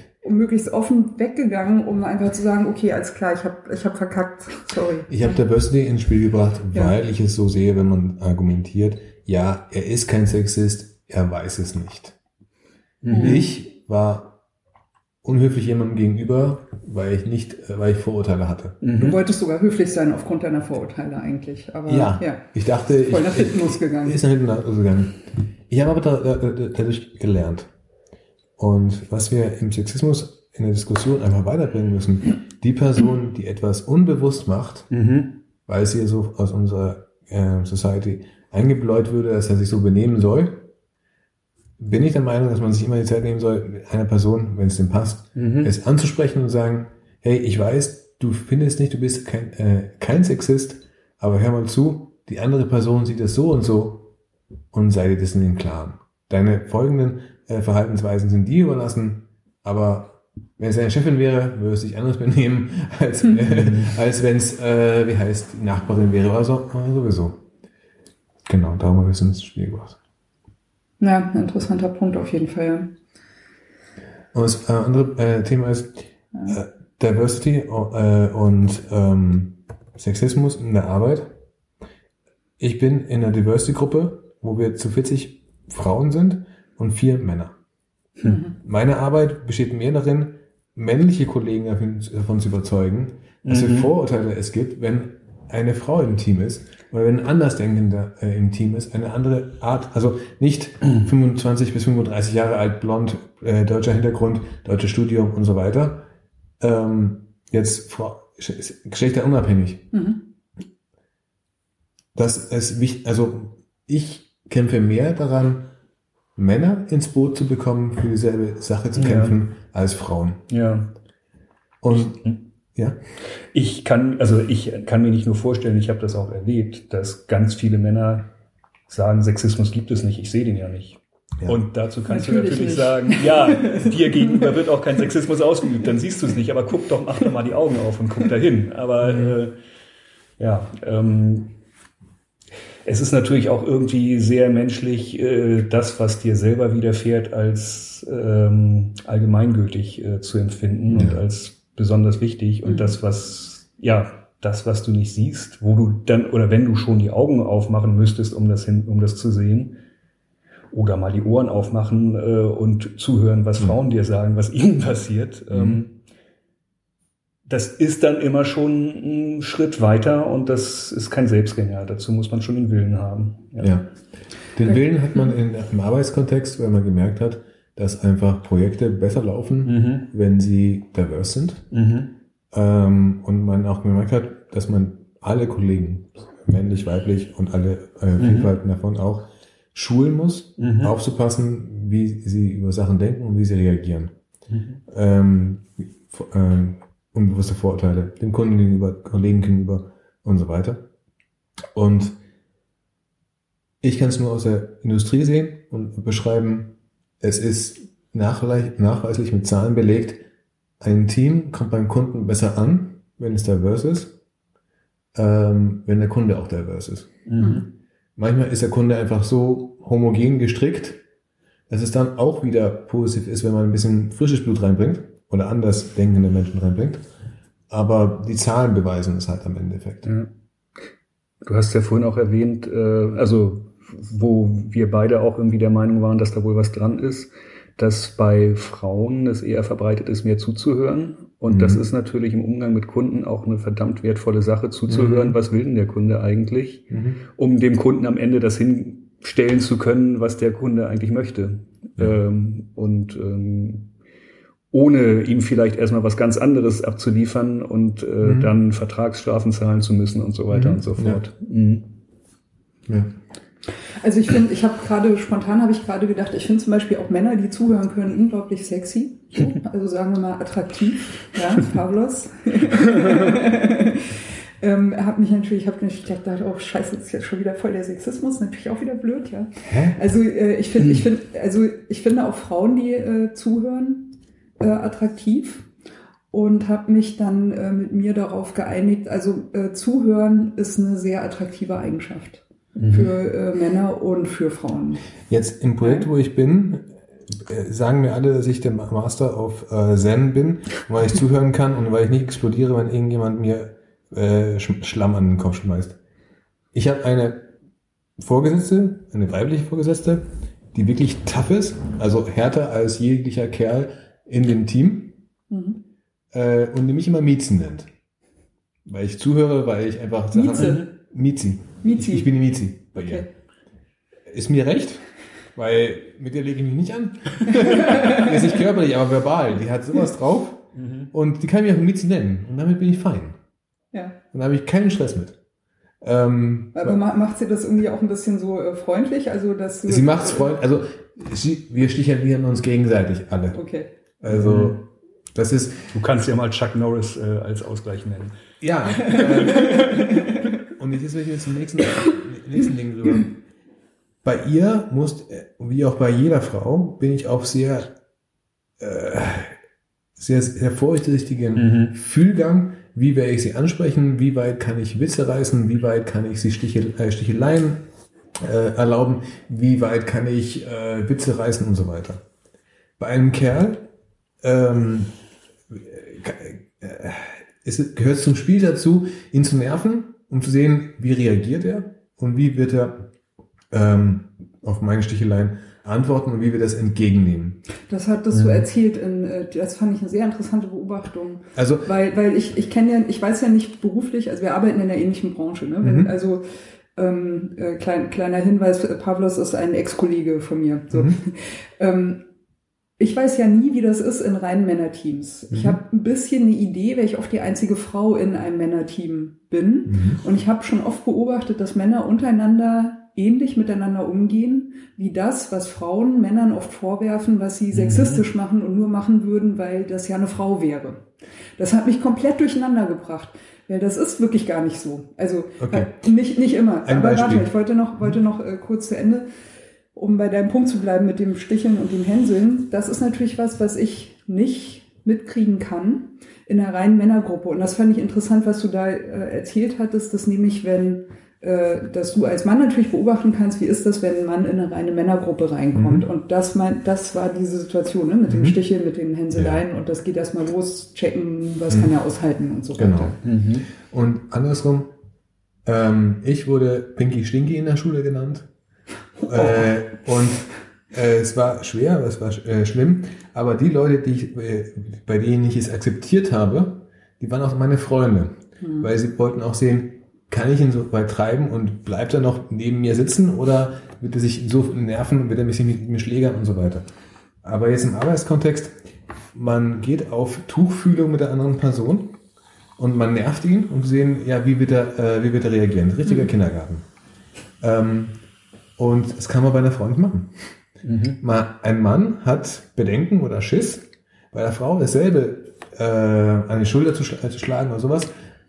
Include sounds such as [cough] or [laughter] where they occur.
und möglichst offen weggegangen, um einfach zu sagen, okay, alles klar, ich habe ich hab verkackt, sorry. ich habe Diversity ins Spiel gebracht, Ja. weil ich es so sehe, wenn man argumentiert, ja, er ist kein Sexist, er weiß es nicht. Ich war unhöflich jemandem gegenüber, weil ich nicht, äh, weil ich Vorurteile hatte. Du wolltest sogar höflich sein aufgrund deiner Vorurteile eigentlich, aber Ja, ja. ich dachte, Voll ich, nach hinten losgegangen. Ist nach hinten losgegangen. Ich habe aber da, da, da, dadurch gelernt. Und was wir im Sexismus in der Diskussion einfach weiterbringen müssen, die Person, die etwas unbewusst macht, Mhm. weil sie so aus unserer äh, Society eingebläut würde, dass er sich so benehmen soll, bin ich der Meinung, dass man sich immer die Zeit nehmen soll, einer Person, wenn es dem passt, Mhm. es anzusprechen und sagen, hey, ich weiß, du findest nicht, du bist kein, äh, kein Sexist, aber hör mal zu, die andere Person sieht es so und so und sei dir dessen im Klaren. Deine folgenden äh, Verhaltensweisen sind dir überlassen, aber wenn es deine Chefin wäre, würde es sich anders benehmen, [laughs] als, äh, als wenn es, äh, wie heißt, die Nachbarin wäre oder, so, oder sowieso. Genau, darum habe ich es ins Spiel gebracht. Ja, ein interessanter Punkt auf jeden Fall. Und das äh, andere äh, Thema ist äh, Diversity äh, und ähm, Sexismus in der Arbeit. Ich bin in einer Diversity-Gruppe, wo wir zu 40 Frauen sind und vier Männer. Meine Arbeit besteht mehr darin, männliche Kollegen davon, davon zu überzeugen, dass für Vorurteile es gibt, wenn eine Frau im Team ist oder wenn ein Andersdenkender äh, im Team ist, eine andere Art, also nicht [clears throat] 25 bis 35 Jahre alt, blond, äh, deutscher Hintergrund, deutsches Studium und so weiter, ähm, jetzt Frau, geschlechterunabhängig. Mhm. Das ist wichtig, also ich kämpfe mehr daran, Männer ins Boot zu bekommen, für dieselbe Sache zu Ja. kämpfen, als Frauen. ja. Und ja, Ich kann, also ich kann mir nicht nur vorstellen, ich habe das auch erlebt, dass ganz viele Männer sagen, Sexismus gibt es nicht, ich sehe den ja nicht. Ja. Und dazu kannst natürlich du natürlich nicht. sagen, ja, dir gegenüber wird auch kein Sexismus ausgeübt, dann siehst du es nicht, aber guck doch, mach doch mal die Augen auf und guck dahin. Aber mhm. äh, ja, ähm, es ist natürlich auch irgendwie sehr menschlich, äh, das, was dir selber widerfährt, als ähm, allgemeingültig äh, zu empfinden ja. und als besonders wichtig. Und mhm. das, was, ja, das, was du nicht siehst, wo du dann, oder wenn du schon die Augen aufmachen müsstest, um das hin, um das zu sehen, oder mal die Ohren aufmachen äh, und zuhören, was mhm. Frauen dir sagen, was [laughs] ihnen passiert. Mhm. Ähm, das ist dann immer schon ein Schritt weiter und das ist kein Selbstgänger. Dazu muss man schon den Willen haben. Ja. ja. Den Willen hat man in, im Arbeitskontext, weil man gemerkt hat, dass einfach Projekte besser laufen, mhm. wenn sie diverse sind. Mhm. Ähm, und man auch gemerkt hat, dass man alle Kollegen, männlich, weiblich und alle äh, mhm. Vielfalten davon auch schulen muss, mhm. aufzupassen, wie sie über Sachen denken und wie sie reagieren. Mhm. Ähm, ähm, unbewusste Vorurteile dem Kunden gegenüber, Kollegen gegenüber und so weiter. Und ich kann es nur aus der Industrie sehen und beschreiben, es ist nachweislich mit Zahlen belegt, ein Team kommt beim Kunden besser an, wenn es diverse ist, ähm, wenn der Kunde auch diverse ist. Mhm. Manchmal ist der Kunde einfach so homogen gestrickt, dass es dann auch wieder positiv ist, wenn man ein bisschen frisches Blut reinbringt oder anders denkende Menschen reinbringt. Aber die Zahlen beweisen es halt am Endeffekt. Ja. Du hast ja vorhin auch erwähnt, äh, also wo wir beide auch irgendwie der Meinung waren, dass da wohl was dran ist, dass bei Frauen es eher verbreitet ist, mehr zuzuhören. Und mhm. das ist natürlich im Umgang mit Kunden auch eine verdammt wertvolle Sache, zuzuhören, mhm. was will denn der Kunde eigentlich, mhm. um dem Kunden am Ende das hinstellen zu können, was der Kunde eigentlich möchte. Ähm, und ähm, ohne ihm vielleicht erstmal was ganz anderes abzuliefern und äh, mhm. dann Vertragsstrafen zahlen zu müssen und so weiter mhm. und so fort. Ja. Mhm. ja. Also ich finde, ich habe gerade spontan habe ich gerade gedacht, ich finde zum Beispiel auch Männer, die zuhören können, unglaublich sexy. So, also sagen wir mal attraktiv. Ja, Pavlos. [laughs] ähm, er hat mich natürlich, ich habe mich gedacht, oh Scheiße, das ist jetzt schon wieder voll der Sexismus, natürlich auch wieder blöd, ja. Hä? Also äh, ich finde, ich finde, also ich finde auch Frauen, die äh, zuhören, äh, attraktiv und habe mich dann äh, mit mir darauf geeinigt, also äh, zuhören ist eine sehr attraktive Eigenschaft mhm. für äh, Männer und für Frauen. Jetzt im Projekt, wo ich bin, äh, sagen mir alle, dass ich der Master auf äh, Zen bin, weil ich zuhören kann und weil ich nicht explodiere, wenn irgendjemand mir äh, Schlamm an den Kopf schmeißt. Ich habe eine Vorgesetzte, eine weibliche Vorgesetzte, die wirklich tough ist, also härter als jeglicher Kerl in dem Team mhm. äh, und die mich immer Miezen nennt. Weil ich zuhöre, weil ich einfach Mieze. Miezi. Miezi. Ich, ich bin die Miezi bei ihr. Okay. Ist mir recht, weil mit der lege ich mich nicht an. [laughs] die ist nicht körperlich, aber verbal. Die hat sowas drauf mhm. und die kann mich auch Miezi nennen und damit bin ich fein. Ja. Und da habe ich keinen Stress mit. Ähm, aber macht sie das irgendwie auch ein bisschen so äh, freundlich? Also, dass sie macht es freundlich, also sie, wir stichern uns gegenseitig alle. Okay. Also, mhm. das ist. Du kannst ja mal Chuck Norris äh, als Ausgleich nennen. Ja. Äh, [laughs] [laughs] und jetzt will ich jetzt zum nächsten, nächsten Ding drüber. Bei ihr muss, wie auch bei jeder Frau, bin ich auf sehr, äh, sehr, sehr vorsichtigen mhm. Fühlgang. Wie werde ich sie ansprechen? Wie weit kann ich Witze reißen? Wie weit kann ich sie Stichel, äh, Sticheleien äh, erlauben? Wie weit kann ich äh, Witze reißen und so weiter? Bei einem Kerl ähm, äh, es gehört zum Spiel dazu, ihn zu nerven, um zu sehen, wie reagiert er und wie wird er ähm, auf meine Sticheleien antworten und wie wir das entgegennehmen. Das hat das so erzählt, in, äh, das fand ich eine sehr interessante Beobachtung. Also, weil, weil ich, ich kenne ja, ich weiß ja nicht beruflich, also wir arbeiten in einer ähnlichen Branche, ne? Wenn, mhm. Also ähm, äh, klein, kleiner Hinweis, Pavlos ist ein Ex-Kollege von mir. So. Mhm. [laughs] ähm, ich weiß ja nie, wie das ist in reinen Männerteams. Mhm. Ich habe ein bisschen eine Idee, weil ich oft die einzige Frau in einem Männerteam bin. Mhm. Und ich habe schon oft beobachtet, dass Männer untereinander ähnlich miteinander umgehen, wie das, was Frauen Männern oft vorwerfen, was sie mhm. sexistisch mhm. machen und nur machen würden, weil das ja eine Frau wäre. Das hat mich komplett durcheinander gebracht. Weil das ist wirklich gar nicht so. Also okay. nicht, nicht immer. Ein Aber warte, ich wollte noch, wollte noch äh, kurz zu Ende um bei deinem Punkt zu bleiben mit dem Sticheln und dem Hänseln, das ist natürlich was, was ich nicht mitkriegen kann in einer reinen Männergruppe. Und das fand ich interessant, was du da äh, erzählt hattest, dass nämlich, wenn, äh, dass du als Mann natürlich beobachten kannst, wie ist das, wenn ein Mann in eine reine Männergruppe reinkommt. Mhm. Und das, mein, das war diese Situation, ne, mit dem Mhm. Sticheln, mit den Hänseleien und das geht erstmal los, checken, was kann er aushalten und so Genau. weiter. Und andersrum, ähm, ich wurde Pinky Stinky in der Schule genannt. Äh, und äh, es war schwer, es war äh, schlimm, aber die Leute, die ich, äh, bei denen ich es akzeptiert habe, die waren auch meine Freunde, weil sie wollten auch sehen, kann ich ihn so weit treiben und bleibt er noch neben mir sitzen oder wird er sich so nerven, wird er mich mit mir schlägern und so weiter. Aber jetzt im Arbeitskontext, man geht auf Tuchfühlung mit der anderen Person und man nervt ihn und sehen, ja, wie wird er, äh, wie wird er reagieren. Richtiger Kindergarten. Ähm, und das kann man bei einer Frau nicht machen. Mal, ein Mann hat Bedenken oder Schiss, bei der Frau dasselbe äh, an die Schulter zu, schla- zu schlagen oder sowas,